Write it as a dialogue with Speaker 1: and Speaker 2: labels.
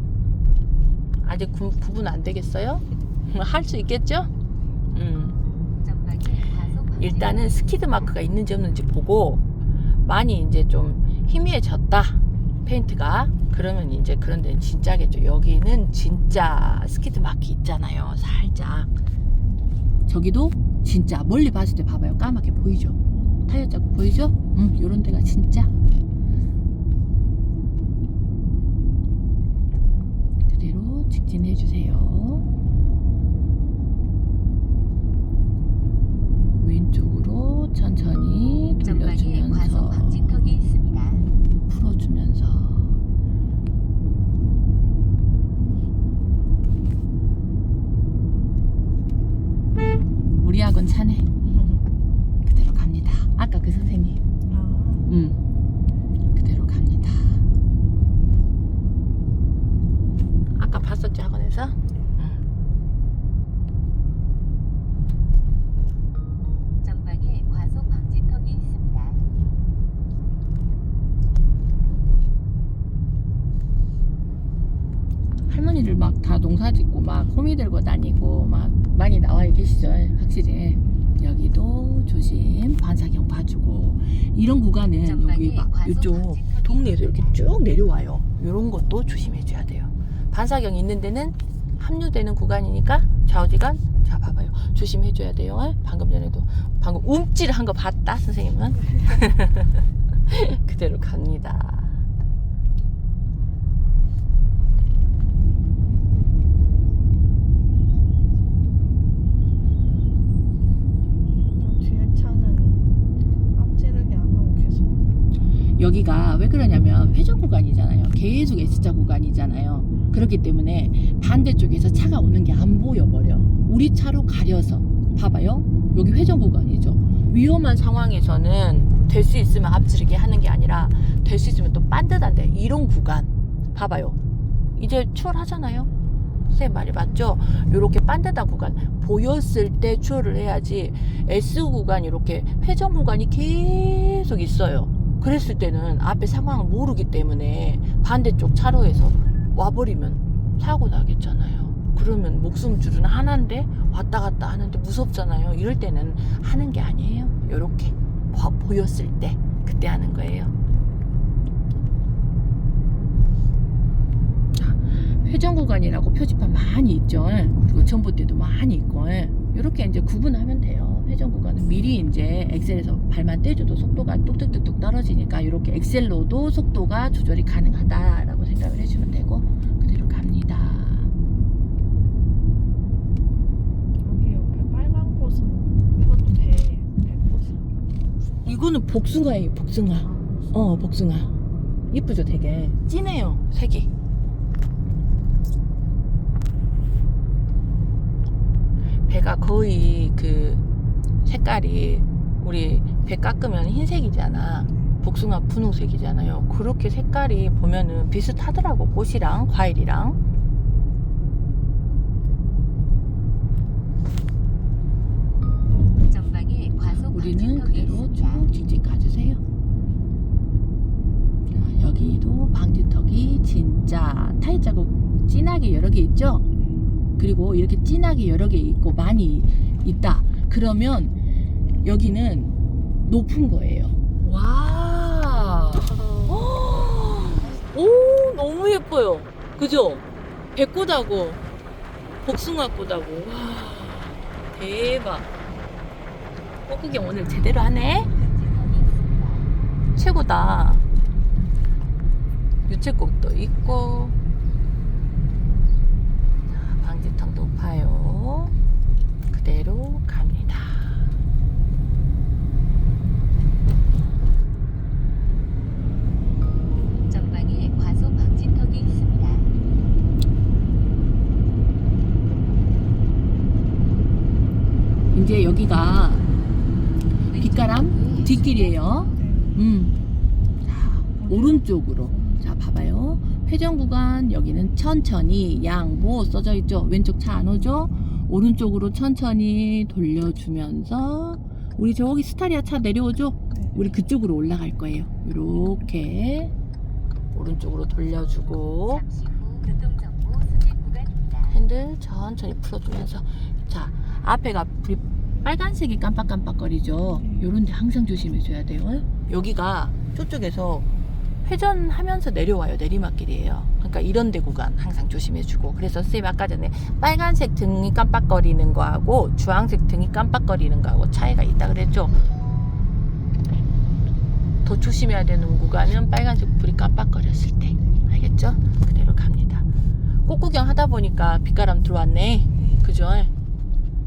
Speaker 1: 아직 구, 구분 안 되겠어요? 할 수 있겠죠? 음, 일단은 스키드 마크가 있는지 없는지 보고 많이 이제 좀 희미해졌다 페인트가 그러면 이제 그런 데는 진짜겠죠 여기는 진짜 스키드 마크 있잖아요 살짝 저기도 진짜 멀리 봤을 때 봐봐요 까맣게 보이죠 타이어 자국 보이죠? 음, 요런 데가 진짜 그대로 직진해 주세요. 왼쪽으로 천천히 돌려주면서. 풀어주면서. 우리 학원 차네. 그대로 갑니다. 아까 그 선생님.
Speaker 2: 아,
Speaker 1: 음 그대로 갑니다 아까 봤었죠 학원에서
Speaker 3: 전방에 과속 방지턱이 있습니다.
Speaker 1: 할머니들 막 다 농사 짓고 막 호미 들고 다니고 막 많이 나와 계시죠 확실히 여기도 조심 봐주고 이런 구간은 여기 막 이쪽 동네에서 이렇게 쭉 내려와요. 이런 것도 조심해 줘야 돼요. 반사경 있는 데는 합류되는 구간이니까 좌우지간 자 봐봐요. 조심해 줘야 돼요. 어? 방금 전에도 방금 움찔한 거 봤다 선생님은? 그대로 갑니다
Speaker 2: 저 뒤에 차는 앞지르기 안 하고 계속.
Speaker 1: 여기가 왜 그러냐면 회전 구간이잖아요. 계속 S자 구간이잖아요. 그렇기 때문에 반대쪽에서 차가 오는 게 안 보여버려. 우리 차로 가려서. 봐봐요. 여기 회전 구간이죠. 위험한 상황에서는 될 수 있으면 앞지르기 하는 게 아니라 될 수 있으면 또 반듯한데 이런 구간. 봐봐요. 이제 추월하잖아요. 선생님 말이 맞죠? 이렇게 반듯한 구간 보였을 때 추월을 해야지 S 구간 이렇게 회전 구간이 계속 있어요. 그랬을 때는 앞에 상황을 모르기 때문에 반대쪽 차로에서 와버리면 사고 나겠잖아요. 그러면 목숨줄은 하나인데 왔다 갔다 하는데 무섭잖아요. 이럴 때는 하는 게 아니에요. 요렇게 보- 보였을 때 그때 하는 거예요. 자, 회전 구간이라고 표지판 많이 있죠. 그리고 전봇대도 많이 있고 이렇게 이제 구분하면 돼요. 회전 구간은 미리 이제 엑셀에서 발만 떼줘도 속도가 뚝뚝뚝뚝 떨어지니까 이렇게 엑셀로도 속도가 조절이 가능하다라고 생각을 해주면 되고 그대로 갑니다.
Speaker 2: 여기 옆에 빨간 꽃은 이것도 대, 대꽃이.
Speaker 1: 이거는 복숭아예요, 복숭아. 어, 복숭아. 이쁘죠, 되게. 진해요, 색이. 배가 거의 그 색깔이 우리 배 깎으면 흰색이잖아. 복숭아 분홍색이잖아요. 그렇게 색깔이 보면은 비슷하더라고. 꽃이랑 과일이랑. 우리는 그대로. 쭉 직진 가주세요. 자, 여기도 방지턱이 진짜 타일 자국 진하게 여러 개 있죠? 그리고 이렇게 진하게 여러 개 있고 많이 있다. 그러면 여기는 높은 거예요. 와. 오, 너무 예뻐요. 그죠? 백꽃하고 복숭아꽃하고. 와, 대박. 꽃구경 오늘 제대로 하네? 최고다. 유채꽃도 있고. 자, 방지턱 높아요. 그대로 갑니다.
Speaker 3: 전방에 과속 방지턱이 있습니다.
Speaker 1: 이제 여기가 빛가람 뒷길이에요.
Speaker 2: 네.
Speaker 1: 음. 자, 오른쪽으로. 자, 봐봐요. 회전 구간 여기는 천천히 양보 써져 있죠. 왼쪽 차 안 오죠? 오른쪽으로 천천히 돌려주면서 우리 저기 스타리아 차 내려오죠?
Speaker 2: 네.
Speaker 1: 우리 그쪽으로 올라갈 거예요. 이렇게 오른쪽으로 돌려주고. 핸들 천천히 풀어주면서 자 앞에가 불이 빨간색이 깜빡깜빡거리죠.
Speaker 2: 네.
Speaker 1: 요런데 항상 조심해줘야 돼요. 여기가 저쪽에서 회전하면서 내려와요. 내리막길이에요. 그러니까 이런 데 구간 항상 조심해주고 그래서 쌤이 아까 전에 빨간색 등이 깜빡거리는 거하고 주황색 등이 깜빡거리는 거하고 차이가 있다 그랬죠. 더 조심해야 되는 구간은 빨간색 불이 깜빡거렸을 때 알겠죠? 그대로 갑니다. 꽃구경 하다 보니까 빛바람 들어왔네. 그죠?